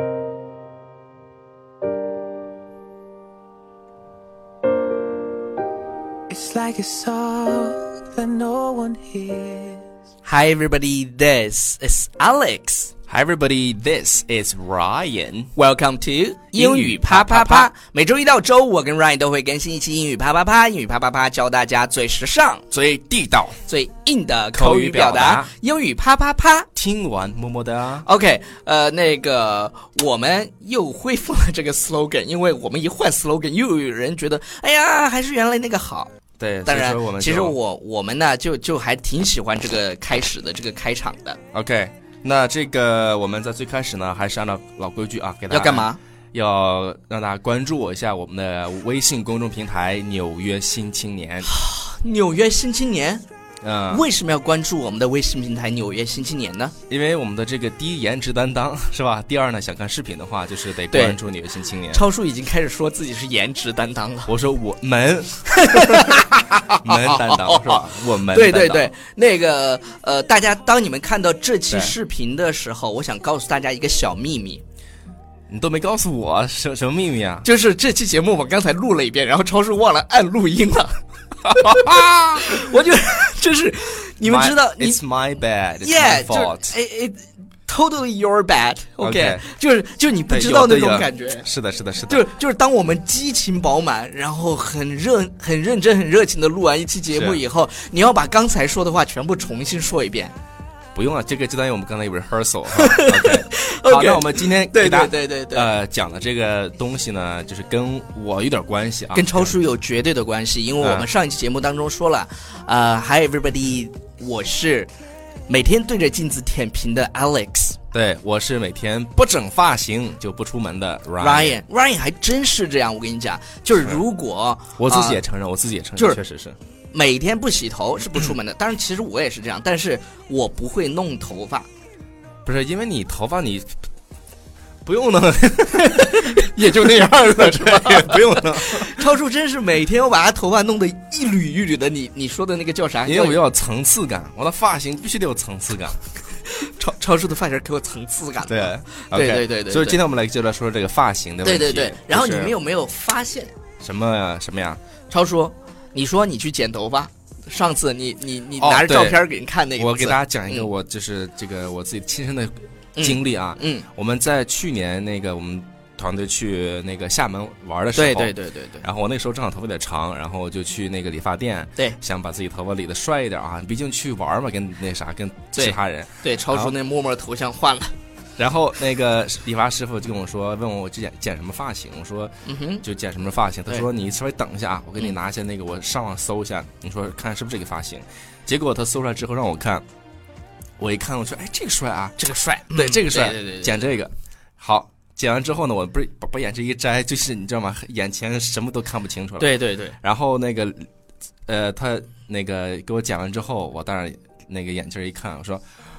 It's like a song that no one hears. Hi everybody, this is Alex. Hi everybody, this is Ryan. Welcome to 英英语语啪啪啪啪啪啪。每周一到周五，我跟 Ryan 都会更新一期英语啪啪啪。英语啪啪啪教大家最时尚、最地道，最硬的口口语语表表达达。英语啪啪啪。听完么么哒。 OK，呃，那个我们又恢复了这个 slogan，因为我们一换 slogan，又有人觉得，哎呀，还是原来那个好。对，所当以然说我，们其实就我我们呢，就就还挺喜欢这个开始的这个开场的。 OK。那这个我们在最开始呢，还是按照老规矩啊，给大家要干？嘛？要让大家关注我一下我们的微信公众平台《纽约新青年》。 纽约新青年嗯，为什么要关注我们的微信平台《纽约新青年》呢？因为我们的这个第一颜值担当 是吧？第二呢，想看视频的话，就是得对关注《纽约新青年》。超叔已经开始说自己是颜值担当 了。我说我们 门担当是吧？我们对担对当对，那个呃，大家当你们看到这期对视频的时候，我想告诉大家一个小秘密，你都没告诉我什什么秘密啊？就是这期节目我刚才录了一遍，然后超叔忘了按录音 了，我就就是你们 My- 知道你 It's my bad, it's my yeah，就 fault. 哎哎，totally your bad，OK，、 OK 就是就是你不对知道有的那种有的感觉。是的，是的，是的。就是就是，当我们激情饱满，然后很热、很认真、很热情的录完一期节目是以后，你要把刚才说的话全部重新说一遍。不用了，啊这个就当于我们刚才有 rehearsal 哈。OK，好， OK 那我们今天对给大家对对对对呃讲的这个东西呢，就是跟我有点关系啊，嗯跟超叔有绝对的关系，因为我们上一期节目当中说了，呃，Hi everybody，我是每天对着镜子舔屏的 Alex 对我是每天不整发型就不出门的 Ryan， Ryan Ryan 还真是这样，我跟你讲，就是如果我自己也呃承认，我自己也承就认，是确实是。每天不洗头是不出 门的，当然其实我也是这样，但是我不会弄头发，不是因为你头发你不用弄， 也就那样了，是吧？也不用弄，超叔真是每天我把他头发弄得一缕一缕的，你你说的那个叫啥？因为我要层次感，我的发型必须得有层次 感。超超叔的发型给我层次感。对，对 OK，对对对所以对今天我们来就来说这个发型的问对题。对对，然后你就是们有没有发现，什么什么呀？超叔，你说你去剪头发，上次你你你哦拿着对照片给人看那个，我给大家讲一个嗯我就是这个我自己亲身的嗯经历啊。嗯，我们在去年那个我们团队去那个厦门玩的时候，对对对对对然后我那时候正好头发有点长，然后我就去那个理发店，对想把自己头发理的帅一点啊，毕竟去玩嘛，跟那啥跟对其他人。对，超好叔那默默头像换了，然后那个理发师傅就跟我说，问我我剪剪什么发型，我说嗯哼，就剪什么发型。他对说你稍微等一下啊，我给你拿一下那个，我上网搜一下，你说看是不是这个发型。结果他搜出来之后让我看，我一看我说哎这个帅啊，这个帅，对嗯这个帅，对对对对，剪这个好。剪完之后呢，我不是把把眼这一摘，就是你知道吗？眼前什么都看不清楚了。对对对，然后那个，呃，他那个给我讲完之后，我当然那个眼镜一看，我说